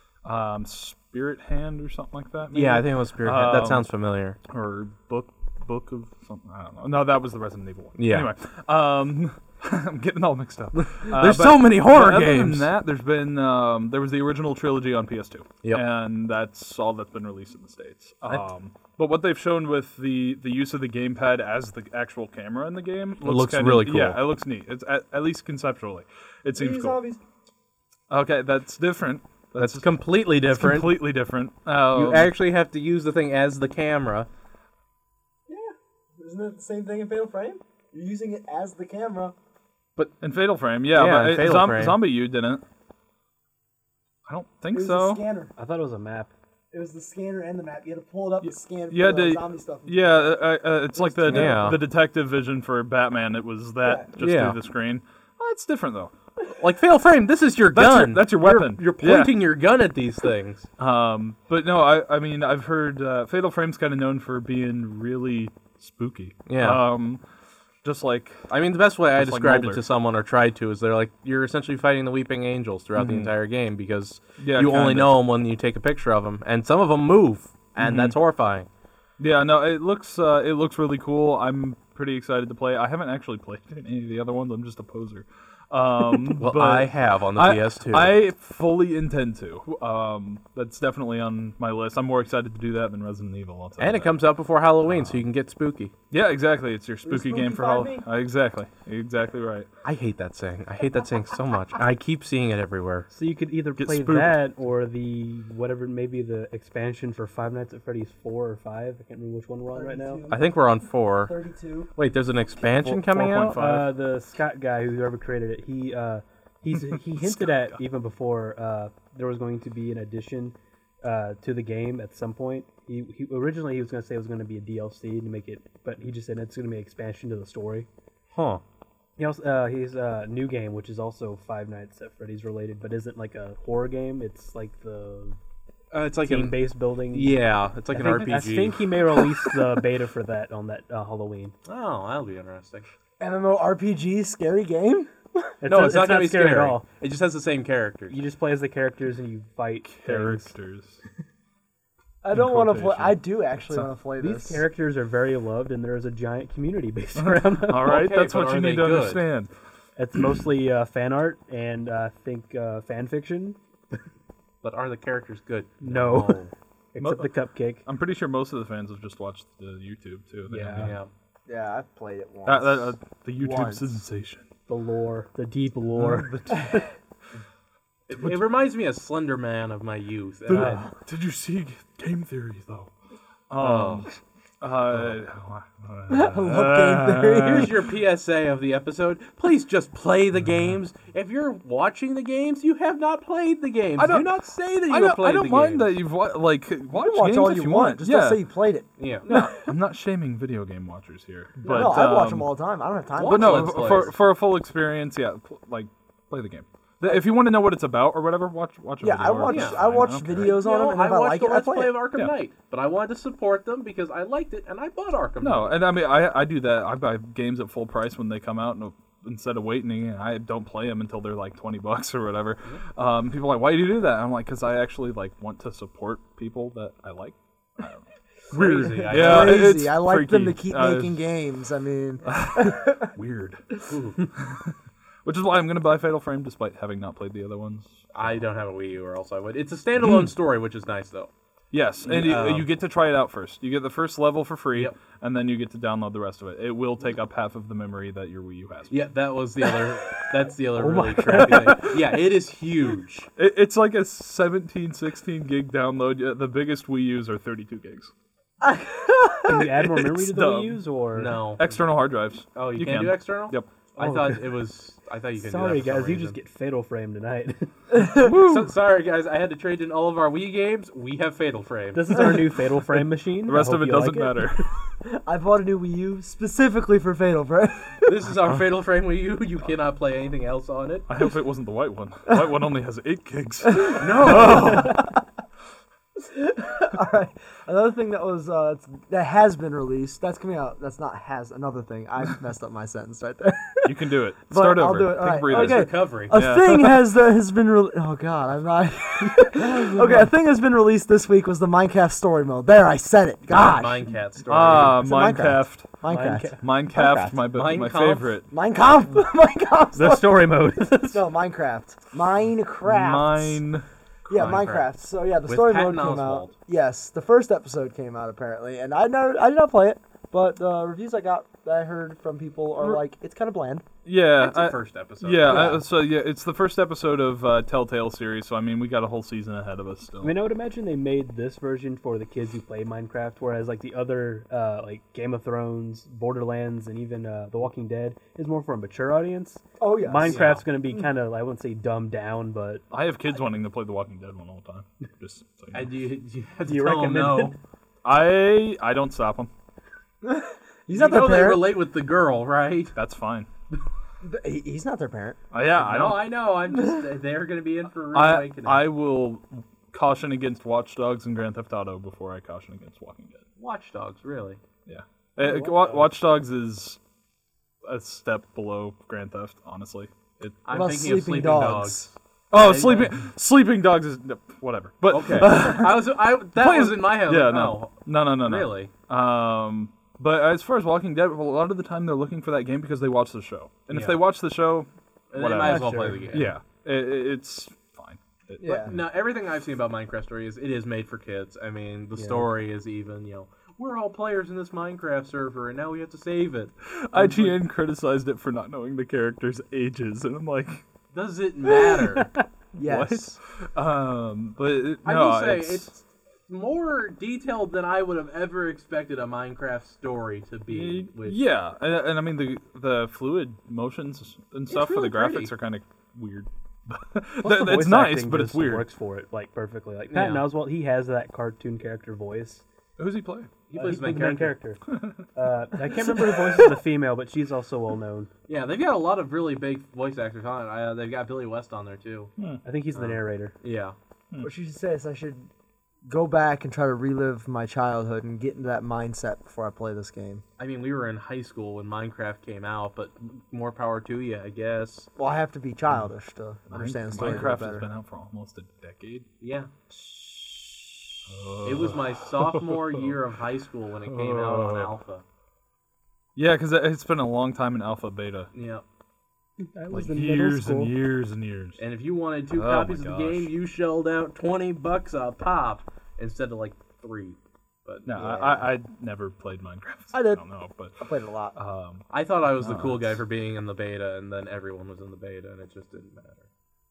um, Spirit Hand or something like that. Maybe? Yeah, I think it was Spirit. Hand. Um, that sounds familiar. or book book of something. I don't know. No, that was the Resident Evil one. Yeah. Anyway, um, I'm getting all mixed up. Uh, There's but- so many horror but Other games. than that, there's been um, there was the original trilogy on PS2. Yep. And that's all that's been released in the states. Um, but what they've shown with the the use of the gamepad as the actual camera in the game looks, looks kinda- really cool. Yeah, it looks neat. It's at, at least conceptually, it seems cool. Okay, that's different. That's, That's completely that's different. completely different. Um, you actually have to use the thing as the camera. Isn't it the same thing in Fatal Frame? You're using it as the camera. In Fatal Frame, yeah, Yeah, but in it- Fatal Zom- Frame. Zombie U didn't. I don't think so. scanner. I thought it was a map. It was the scanner and the map. You had to pull it up and scan You had to, yeah, uh, uh, it's like the Yeah. the detective vision for Batman. It was that just Yeah. through the screen. Oh, it's different though. Like Fatal Frame, this is your That's your- gun. that's your You're- weapon. You're, Yeah. pointing your gun at these things. Um, but no, I I mean I've heard uh, Fatal Frame's kind of known for being really spooky. Yeah. Um, just like I mean, the best way I Just like described it Mulder. to someone or tried to is they're like, you're essentially fighting the Weeping Angels throughout the entire game because Yeah, you only kinda. know them when you take a picture of them, and some of them move, and that's horrifying. yeah, no, it looks uh, it looks really cool. I'm pretty excited to play. I haven't actually played any of the other ones. I'm just a poser. Um, Well, but- I have on the I, PS2. I fully intend to. Um, that's definitely on my list. I'm more excited to do that than Resident Evil. I'll tell and you it that. comes out before Halloween, so you can get spooky. Yeah, exactly. It's your spooky spooky game for by Halloween. me. Uh, exactly. Exactly right. I hate that saying. I hate that saying so much. I keep seeing it everywhere. So you could either Get play spooked. that or the whatever maybe the expansion for Five Nights at Freddy's four or five. I can't remember which one we're on right now. I think we're on four. 32. Wait, there's an expansion Four- coming out. 4.5. Uh, the Scott guy, whoever created it, he uh, he's he hinted at even before uh, there was going to be an addition uh, to the game at some point. He, he originally he was going to say it was going to be a DLC to make it, but he just said it's going to be an expansion to the story. Huh. He also uh, he's a new game, which is also Five Nights at Freddy's related, but isn't like a horror game. It's like the Uh, it's like team an, based building. yeah, it's like I an think, RPG. I think he may release the beta for that on that uh, Halloween. Oh, that'll be interesting. MMORPG, scary game. It's No, it's, not gonna be scary scary. at all. It just has the same characters. You just play as the characters and you fight characters. characters. I don't want to play. quotation. I do actually want to play These this. characters are very loved, and there is a giant community based around them. All right, Okay, that's but what are you they need to good? understand. It's mostly uh, fan art and uh, I think uh, fan fiction. But are the characters good? No. Except the cupcake. I'm pretty sure most of the fans have just watched the YouTube too. They Yeah. don't- yeah. yeah, I've played it once. That- that- uh, the YouTube Once. sensation. The lore. The deep lore. It, it reminds me of Slender Man of my youth. and I- Uh, did you see Game Theory though? Um, uh, I love Game Theory. Uh, Here's your PSA of the episode. Please just play Uh-huh. the games. If you're watching the games, you have not played the games. I don't- do not say that you I don't, have played I don't the mind games. that you've wa- like watch, You can watch games all if you you want. Just yeah, don't say you played it. Yeah. I'm not shaming video game watchers here, but no, I watch um, them all the time. I don't have time. What? But no, Let's for, plays. for for a full experience, yeah, pl- like play the game. The- If you want to know what it's about or whatever, watch watch. A Yeah, video I or- watch. it's I fine, watch don't care. videos You on know, them, and if I, watched like the it, I Let's play Play of it. Arkham Yeah. Knight, but I wanted to support them because I liked it and I bought Arkham No, Knight. and I mean, I I do that. I buy games at full price when they come out, and instead of waiting, and I don't play them until they're like twenty bucks or whatever. Um, people are like, why do you do that? I'm like, because I actually like want to support people that I like. Crazy. I Yeah. Uh, Crazy. it's I like them to freaky. keep Uh, making games. I mean, Weird. Ooh, Which is why I'm gonna buy Fatal Frame, despite having not played the other ones. I don't have a Wii U or else I would. It's a Hmm. standalone story, which is nice though. Yes, and you, you get to try it out first. You get the first level for free, Yep. and then you get to download the rest of it. It will take up half of the memory that your Wii U has. Yeah, that was the other. that's the Oh other really crappy thing. Yeah, it is huge. It, it's like a 17, 16 gig download. Yeah, The biggest Wii U's are 32 gigs. Can you add more memory It's to the dumb. Wii U's or No. External hard drives. Oh, you, can, do external. Yep. I thought it was. I thought you could. Sorry do that for some guys, you just reason. get fatal frame tonight. So, sorry guys, I had to trade in all of our Wii games. We have Fatal Frame. this is our new fatal frame machine. The rest of it doesn't matter. I bought a new Wii U specifically for Fatal Frame. This is our Fatal Frame Wii U. You cannot play anything else on it. I hope it wasn't the white one. The white one only has eight gigs. Another thing that was uh, it's- that has been released. That's coming out. That's not has. Another thing. I messed up my sentence right there. You can do it. But Start I'll over. do it. Take All a right. breather. Okay. Recovery. A Yeah. thing has that has been re- oh god I'm not okay a thing has been released this week was the Minecraft story mode there I said it gosh Minecraft story. Ah, It's a Minecraft. Minecraft. Minecraft Minecraft, my, bu- my Minecraft. favorite. Minecraft Minecraft The story mode. no Minecraft Minecraft Mine. yeah Minecraft. Minecraft. so yeah the With story Patton mode came out Oswalt. yes the first episode came out apparently and I never I did not play it but the reviews I got that I heard from people are like it's kind of bland Yeah. That's the I- first episode. Yeah, Yeah. I, so yeah, it's the first episode of uh, Telltale series, so I mean, we got a whole season ahead of us still. I mean, I would imagine they made this version for the kids who play Minecraft, whereas like the other, uh, like Game of Thrones, Borderlands, and even uh, The Walking Dead is more for a mature audience. oh yes Minecraft's going to be kind of, I wouldn't say dumbed down, but I have kids wanting to play The Walking Dead one all the time. Just so you know. I do. You, you have to Do you tell recommend 'em no. it? I I don't stop them. he's You not their know they parent relate with the girl, right? That's fine. He- he's not their parent Uh, yeah, I No, don't. I know. I'm just. They're going to be in for a rude I awakening. I will caution against Watch Dogs and Grand Theft Auto before I caution against Walking Dead. Watch Dogs, really. Yeah, Uh, Wa- Watch Dogs is a step below Grand Theft, honestly. It, I'm about thinking of Sleeping Sleeping Dogs? Dogs. oh, yeah. sleeping sleeping dogs is no, whatever. But Okay. I was. I that Play was is- in my head. yeah, like, no, oh, no, no, no, no. Really? Um, but as far as Walking Dead, a lot of the time they're looking for that game because they watch the show, and if Yeah. they watch the show, They whatever. oh, might as well Sure. play the game. yeah, it, it- it's fine. It- yeah No, everything I've seen about Minecraft story is it is made for kids. I mean, the story is even, you know, we're all players in this Minecraft server and now we have to save it. IGN criticized it for not knowing the characters' ages, and I'm like, Does it matter? yes. um, but it, I no, will say it's, it's... more detailed than I would have ever expected a Minecraft story to be. Which, yeah, and, and I mean the the fluid motions and stuff for really the graphics pretty. are kind of weird. Plus the That- that's voice nice, acting but it's just weird. Works for it like perfectly. Like Patton Yeah. Oswalt, he has that cartoon character voice. Who's he playing? He Uh, plays he's the main the main character. character. uh, I can't remember the voice of the female, but she's also well known. Yeah, they've got a lot of really big voice actors on it. Uh, they've got Billy West on there too. I think he's the narrator. Yeah. What you should say is I should go back and try to relive my childhood and get into that mindset before I play this game. I mean, we were in high school when Minecraft came out, but more power to you, I guess. Well, I have to be Hmm. childish to understand the story a little Minecraft has better. been out for almost a decade. Yeah. It was my sophomore year of high school when it came out Oh. on Alpha. Yeah, because it's been a long time in alpha beta. Yeah. I Like was in middle years school. and years and years. And if you wanted two Oh my copies of the game, gosh. you shelled out 20 bucks a pop instead of like three. But No, yeah. I, I I never played Minecraft. so I did. don't know, but I played it a lot. um, I thought I was the No, cool guy that's- for being in the beta, and then everyone was in the beta, and it just didn't matter.